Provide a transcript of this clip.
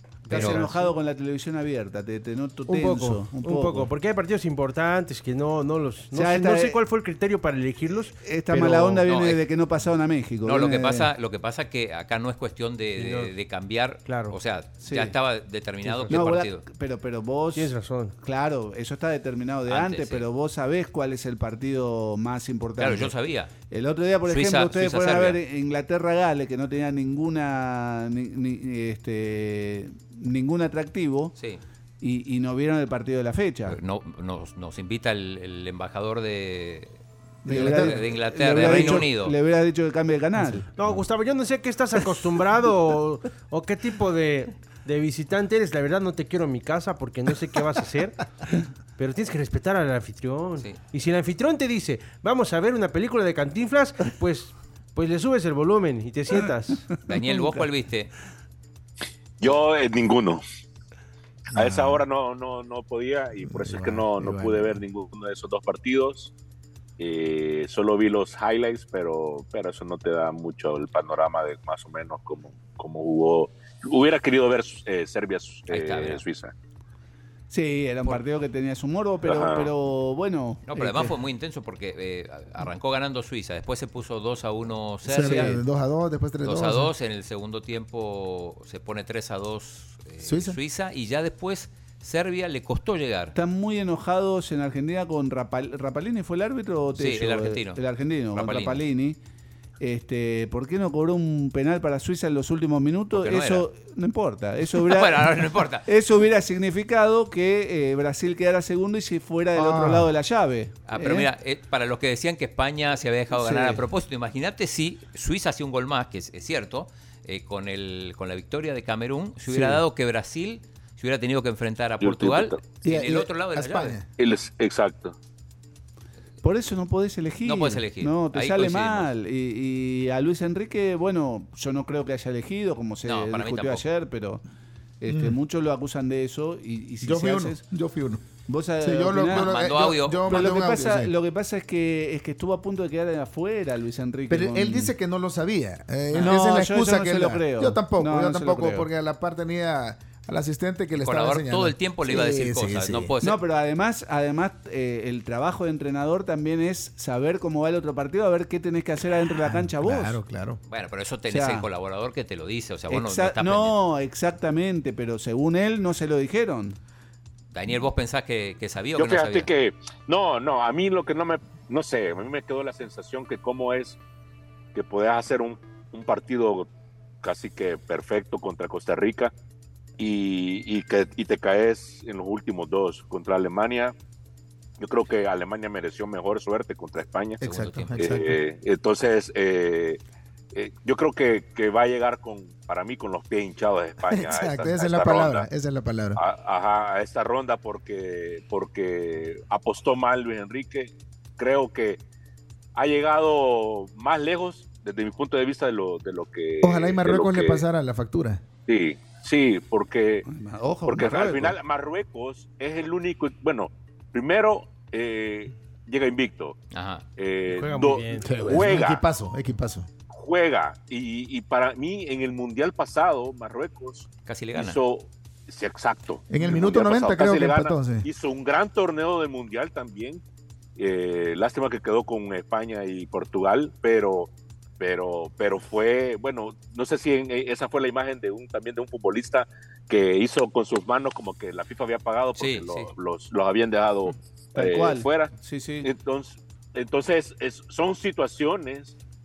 Estás Pero- enojado con la televisión abierta, te, te noto Un tenso. poco, un poco, porque hay partidos importantes que no, no los. No, O sea, sé- esta- no sé cuál fue el criterio para elegirlos. Esta pero- mala onda no, viene es- de que no pasaron a México. No, lo viene que de- pasa, lo que pasa que acá no es cuestión de, de- de cambiar. O sea, ya estaba determinado qué No, vos la- partido. pero, pero vos. Tienes razón. Claro, eso está determinado de antes, Antes, sí. pero vos sabés cuál es el partido más importante. Claro, yo sabía. El otro día, por Suiza- ejemplo, ustedes Suiza, fueron a Serbia. ver Inglaterra-Gales, que no tenía ninguna ni- ni- este, ningún atractivo, Sí. y, y no vieron el partido de la fecha. No, nos, nos invita el, el embajador de, de, Le hubiera- de le Inglaterra, de hubiera Reino dicho- Unido. Ah, Le hubiera dicho que cambie de canal. Ah, No, Gustavo, yo no sé a qué estás acostumbrado o, o qué tipo de, de visitante eres. La verdad, no te quiero en mi casa porque no sé qué vas a hacer. Pero tienes que respetar al anfitrión. Y si el anfitrión te dice, vamos a ver una película de cantinflas, pues, pues le subes el volumen y te sientas. Daniel, ¿vos cuál viste? Yo eh, ninguno. A esa hora no, no, no podía y por eso es que no, no pude ver ninguno de esos dos partidos. Eh, solo vi los highlights, pero, pero eso no te da mucho el panorama de más o menos cómo, cómo hubo. Hubiera querido ver eh, Ahí está, mira. Serbia-Suiza. Sí, era un partido que tenía su morbo, pero, Ajá. pero bueno. No, pero además este, fue muy intenso porque eh, arrancó ganando Suiza, después se puso 2 a 1 Serbia, Serbia. 2 a 2, después 3 a 2 2. a 2, en el segundo tiempo se pone 3 a 2 eh, Suiza. Suiza. y ya después Serbia le costó llegar. Están muy enojados en Argentina con Rapal- Rapalini, ¿fue el árbitro o Sí, Tello? el argentino. El argentino, con Rapalini. Rapalini. Este, ¿Por qué no cobró un penal para Suiza en los últimos minutos? Porque no eso no importa. Eso hubiera, Bueno, ahora no importa. Eso hubiera significado que eh, Brasil quedara segundo y si fuera del Ah. otro lado de la llave. Ah, pero ¿eh? mira, eh, para los que decían que España se había dejado Sí. ganar a propósito, imagínate si Suiza hacía un gol más, que es, es cierto, eh, con, el, con la victoria de Camerún, se hubiera Sí. dado que Brasil se hubiera tenido que enfrentar a Yo estoy Portugal contento. en Y- el y- otro lado de a la llave. Él es- exacto. Por eso no podés elegir. No podés elegir. No, te Ahí sale coincidimos. mal. Y, y a Luis Enrique, bueno, yo no creo que haya elegido, como se No, para mí discutió tampoco. ayer, pero este, Mm. muchos lo acusan de eso. Y, y si Yo se fui uno, hace eso- yo fui uno. ¿Vos eh, Sí, yo lo- opinás? yo lo- Mandó eh, yo- audio. yo Pero mandé lo, que un audio, pasa, sí. lo que pasa es que es que estuvo a punto de quedar afuera Luis Enrique. Pero con- él dice que no lo sabía. Eh, esa No, es la yo- yo excusa no que se él lo da. creo. Yo tampoco, No, yo no se lo tampoco, creo. porque a la par tenía al asistente que le estaba Colador enseñando. todo el tiempo le iba a decir cosas, no puede ser. No, pero además, además eh, el trabajo de entrenador también es saber cómo va el otro partido, a ver qué tenés que hacer adentro de la cancha vos. Claro, claro. Bueno, pero eso tenés O sea, el colaborador que te lo dice, o sea, vos no- no Exa- estás no, exactamente, pero según él no se lo dijeron. Daniel, ¿vos pensás que, que sabía o Yo que no fíjate sabía? que, no, no, a mí lo que no me, no sé, a mí me quedó la sensación que cómo es que podés hacer un, un partido casi que perfecto contra Costa Rica y, y que, y te caes en los últimos dos contra Alemania. Yo creo que Alemania mereció mejor suerte contra España. Exacto, Eh, exacto. eh, entonces, eh, eh, yo creo que, que va a llegar con, para mí, con los pies hinchados de España. a esta- Exacto, a esa es esta la ronda. palabra, esa es la palabra. A, ajá, a esta ronda porque, porque apostó mal Luis Enrique. Creo que ha llegado más lejos desde mi punto de vista de lo, de lo que... Ojalá de y lo Marruecos le que- pasara la factura. Sí, sí, porque, porque Marruecos. al final Marruecos es el único... Bueno, primero eh, llega invicto. Eh, Juega do- muy bien. Sí, güey, es un juega, Equipazo, equipazo. juega. Y, y para mí en el Mundial pasado Marruecos Casi le gana. hizo... Sí, exacto. En el El minuto Mundial 90 creo casi que le gana. empató, sí. Hizo un gran torneo de mundial también. Eh, lástima que quedó con España y Portugal, pero, pero, pero fue, bueno, no sé si en- eh, esa fue la imagen de un, también de un futbolista que hizo con sus manos como que la FIFA había pagado porque Sí, lo- sí. Los, los habían dejado Tal eh, cual. fuera. Sí, sí. Entonces, entonces es- son situaciones